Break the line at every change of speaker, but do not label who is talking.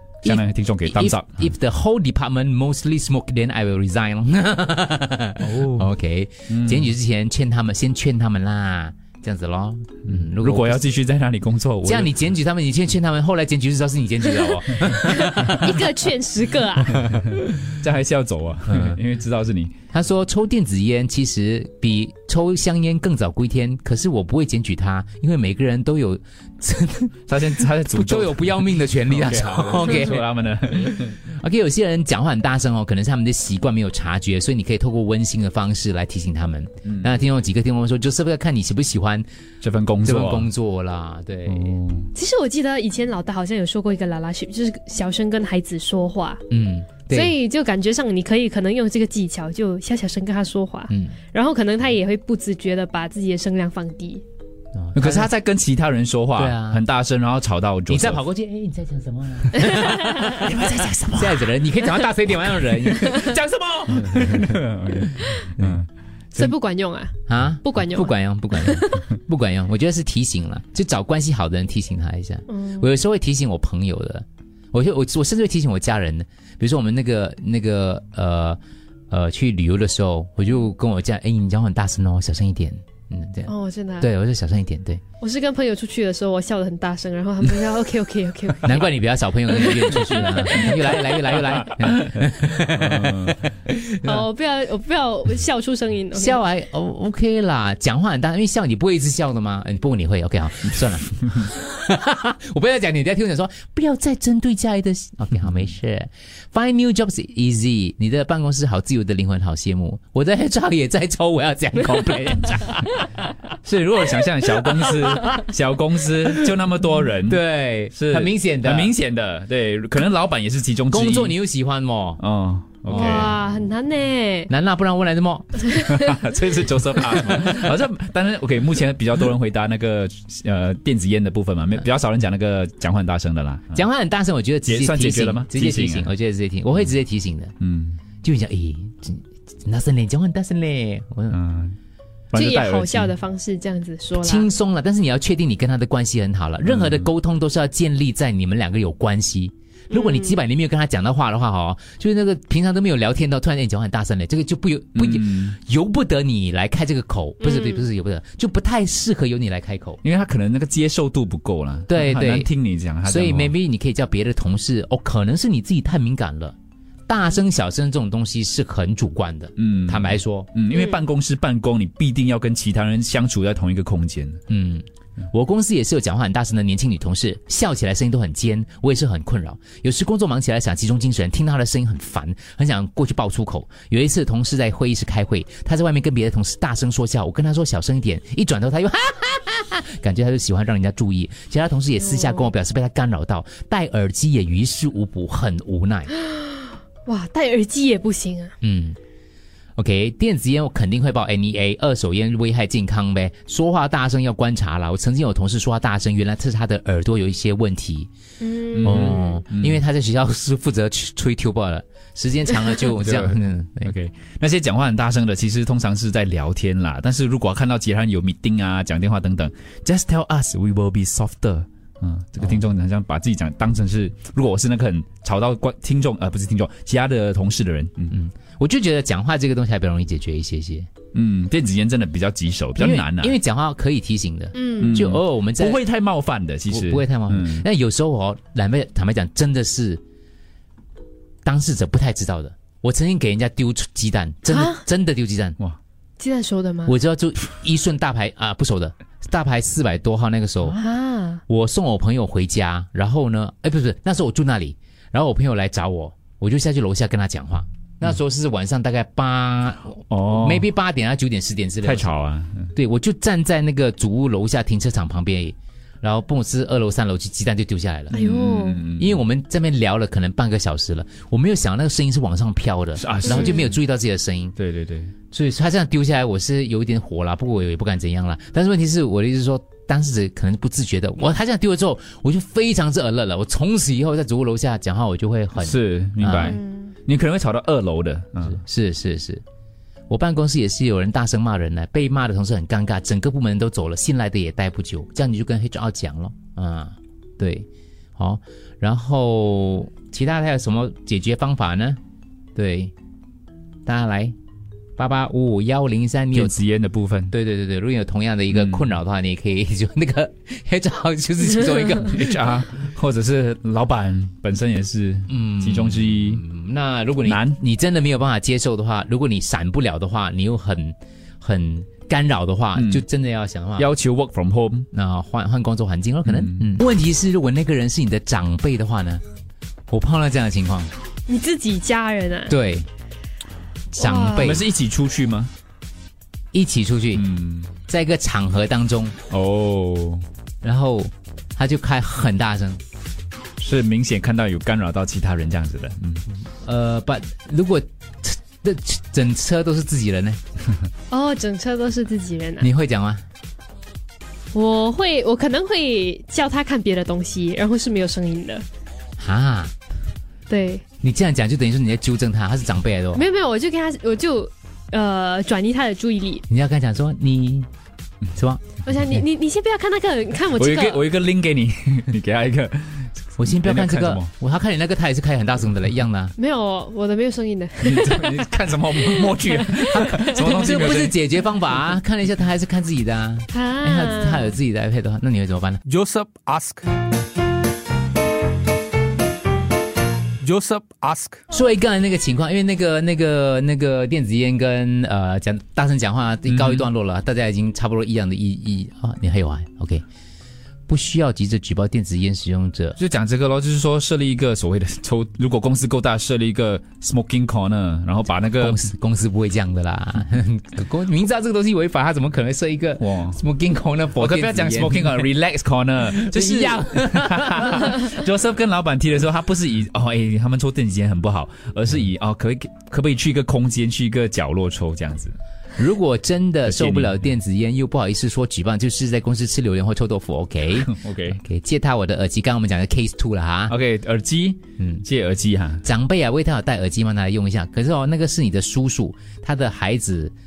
相当于听众给 thumbs
if,
up。
if the whole department mostly smoke, then I will resign
哦
OK，检举之前劝他们，先劝他们啦，这样子咯。嗯，如果
如果要继续在那里工作，我
这样，你检举他们，你先劝他们，后来检举就知道是你检举的 哦。
一个劝十 个啊，
这样还是要走啊，
嗯
因为知道是你。
他说抽电子烟其实比抽香烟更早归天，可是我不会检举他，因为每个人都有
他现他在诅
都
咒
有不要命的权利啊。
，OK，
OK
说他们呢，
OK，有些人讲话很大声哦，可能是他们的习惯没有察觉，所以你可以透过温馨的方式来提醒他们。那听众几个听众说，就是不要看你喜不喜欢
这份工
这
作，啊
份工作啦，对，
其实我记得以前老大好像有说过一个拉拉 ship，就是小声跟孩子说话，
嗯，对
所以就感觉上你可以可能用这个技巧，就小小声跟他说话，
嗯，
然后可能他也会不自觉的把自己的声量放低。
哦
可是他在跟其他人说话，
对啊
很大声，然后吵到
你再
Joseph
跑过去，哎，你在讲什么呢？ 你们在讲什啊 嗯么？这样子的人，你可以讲到大声一点，那种人讲什么？
嗯，
所以不管用啊。
啊，
不管用啊
不管用，不管用，不管用。我觉得是提醒了，就找关系好的人提醒他一下。
嗯
我有时候会提醒我朋友的，我就我我甚至会提醒我家人的。比如说我们那个那个呃呃去旅游的时候，我就跟我家哎、你讲话很大声哦，小声一点，嗯这样。
哦，真的啊、
对，我就小声一点。对，
我是跟朋友出去的时候，我笑得很大声，然后他们就说 OK OK OK，
难怪你比较少朋友跟别人出去啊， 又来又来又来又来，
好，我不要我不要笑出声音，OK
笑还 O OK 啦，讲话很大，因为笑你不会一直笑的吗？嗯，不过你会 OK 好，算了， 我不要讲你，你在听我讲说，不要再针对家里的 OK 好，没事。Find new jobs is easy，你的办公室好自由的灵魂好羡慕，我的 HR 也在抽，我 要讲 complain，
是如果想象小公 司，小公司就那么多人，，
对，
是
很明显的，
很明显的，对，可能老板也是其中之一
工作你又喜欢哦。
哦，OK，
哇，很难呢。
难道不然我来什么？
这是 Joseph Ask 嘛好像当然 OK，目前比较多人回答那个呃电子烟的部分嘛，没
嗯
比较少人讲那个讲话很大声的啦。
讲话很大声，我觉得直
也
接
算解
提
决了
醒
吗，
直接
提醒
提醒
啊，
我觉得直接提醒，我会直接提醒的，
嗯
就会讲，诶，很大声嘞，讲话很大声嘞，我
嗯，不
就
然
以
戴耳机
好笑的方式这样子说啦
轻。松了，但是你要确定你跟他的关系很好了。任何的沟通都是要建立在你们两个有关系。如果你几百年没有跟他讲到话的话，哦，就是那个平常都没有聊天到，突然间你讲话很大声嘞，这个就不由不由、
嗯
由不得你来开这个口，不是不是
嗯
不是由不得，就不太适合由你来开口。
因为他可能那个接受度不够啦，
对
他很难
对
听你讲，他
所以
讲话
maybe 你可以叫别的同事哦，可能是你自己太敏感了，大声小声这种东西是很主观的。
嗯
坦白说，
嗯，因为办公室办公，你必定要跟其他人相处在同一个空间。
嗯，我公司也是有讲话很大声的年轻女同事，笑起来声音都很尖，我也是很困扰。有时工作忙起来想集中精神，听到她的声音很烦，很想过去爆粗口。有一次同事在会议室开会，她在外面跟别的同事大声说笑，我跟她说小声一点，一转头她又 哈哈哈哈，感觉她就喜欢让人家注意。其他同事也私下跟我表示被她干扰到，戴耳机也于事无补，很无奈。
哇，戴耳机也不行啊。
嗯，OK，电子烟我肯定会报 NEA，二手烟危害健康呗。说话大声要观察啦。我曾经有同事说话大声，原来这是他的耳朵有一些问题。嗯，哦，因为他在学校是负责吹吹 tube 的，时间长了就这样。 嗯，对
OK，那些讲话很大声的，其实通常是在聊天啦。但是如果看到其他人有 meeting 啊、讲电话等等，just tell us we will be softer。嗯，这个听众好像把自己讲当成是，如果我是那个很吵到观听众，呃，不是听众，其他的同事的人，嗯
我就觉得讲话这个东西还比较容易解决一些些，
嗯，电子烟真的比较棘手，比较
因为
难啊，
因为讲话可以提醒的，
嗯，
就偶尔我们在
不会太冒犯的，其实
不不会太麻烦。
嗯
但有时候哦，坦白坦白讲，真的是当事者不太知道的。我曾经给人家丢出鸡蛋，真的
啊
真的丢鸡蛋，
鸡蛋熟的
嗯
吗？
我知道就一顺大牌啊不熟的，大牌四百多号那个时候，
啊，
我送我朋友回家，然后呢，哎不是不是，那时候我住那里，然后我朋友来找我，我就下去楼下跟他讲话。那时候是晚上大概八、
哦
m a y b e 八点啊九点十点之类的。
太吵啊，嗯
对，我就站在那个主屋楼下停车场旁边而已，然后蹦是二楼三楼去，鸡蛋就丢下来了。
嗯
哎呦，
因为我们这边聊了可能半个小时了，我没有想到那个声音是往上飘的，
啊是
然后就没有注意到自己的声音，
对对对，
所以他这样丢下来，我是有一点火啦，不过我也不敢怎样啦。但是问题是，我的意思是说，当事者可能不自觉的，我他这样丢了之后，我就非常之 alert 了。我从此以后在主屋楼下讲话，我就会很
是明白，
嗯
你可能会吵到二楼的，嗯，
是是是。我办公室也是有人大声骂人呢，被骂的同事很尴尬，整个部门都走了，新来的也待不久，这样你就跟 HR 讲咯。啊，对，好，然后其他还有什么解决方法呢？对，大家来八八五五幺零三，你有
电子烟的部分，
对对对对，如果你有同样的一个困扰的话，你也可以就那个 HR 就是其中一个。
HR 或者是老板本身也是
嗯
其中之一。
嗯那如果你
难
你真的没有办法接受的话，如果你闪不了的话，你又很很干扰的话，
嗯
就真的要想办法
要求 work from home，
那换换工作环境了，可能。嗯，问题是如果那个人是你的长辈的话呢？我碰到这样的情况，
你自己家人啊？
对，长
你
辈
们是一起出去吗？
一起出去，
嗯，
在一个场合当中，
哦，
然后他就开很大声。
是明显看到有干扰到其他人这样子的。嗯，
呃，把如果这整车都是自己人呢，
哦，整车都是自己人啊。
你会讲吗？
我会，我可能会叫他看别的东西，然后是没有声音的。
哈，
对，
你这样讲就等于说你在纠正他，他是长辈来的、哦
没。有没有，我就跟他，我就呃转移他的注意力。
你要跟他讲说你嗯什么？
我想你你你先不要看那个，你看我
我有
这
一个我
个。
有一个 link 给你， 你给他一 个。
我先不要看
你
这
要看
个
什么，
我他看你那个，他也是开很大声的嘞，一样的啊。
没有，我的没有声音的。
哎
你你看什么默剧 啊？什么东西
这
没有
个不
声
是
音？
解决方法啊！看了一下，他还是看自己的啊。哎，他他
啊
有，自己的 iPad 的话，那你会怎么办呢？
Joseph ask. Joseph ask.
说一个那个情况，因为那个那个那个电子烟跟呃讲大声讲话告一段落了，大家已经差不多一样的意义啊。你还有啊？OK，不需要急着举报电子烟使用者。
就讲这个咯，就是说设立一个所谓的抽，如果公司够大，设立一个 smoking corner，然后把那个
公司公司不会这样的啦，公明知道这个东西违法，他怎么可能设一个
哇
smoking corner
我
for
可不要
电子
讲
烟
smoking corner，relax corner，就是
一样。
Joseph 跟老板提的时候，他不是以哦哎他们抽电子烟很不好，而是以
嗯
哦可不可以可不可以去一个空间，去一个角落抽这样子。
如果真的受不了电子烟，又不好意思说举报，就是在公司吃榴莲或臭豆腐。OK
OK
OK，借他我的耳机，刚刚我们讲的 case two 了哈。
啊 OK，耳机，嗯，借耳机哈。
长辈啊，为他有戴耳机嘛，拿来用一下。可是哦，那个是你的叔叔，他的孩子，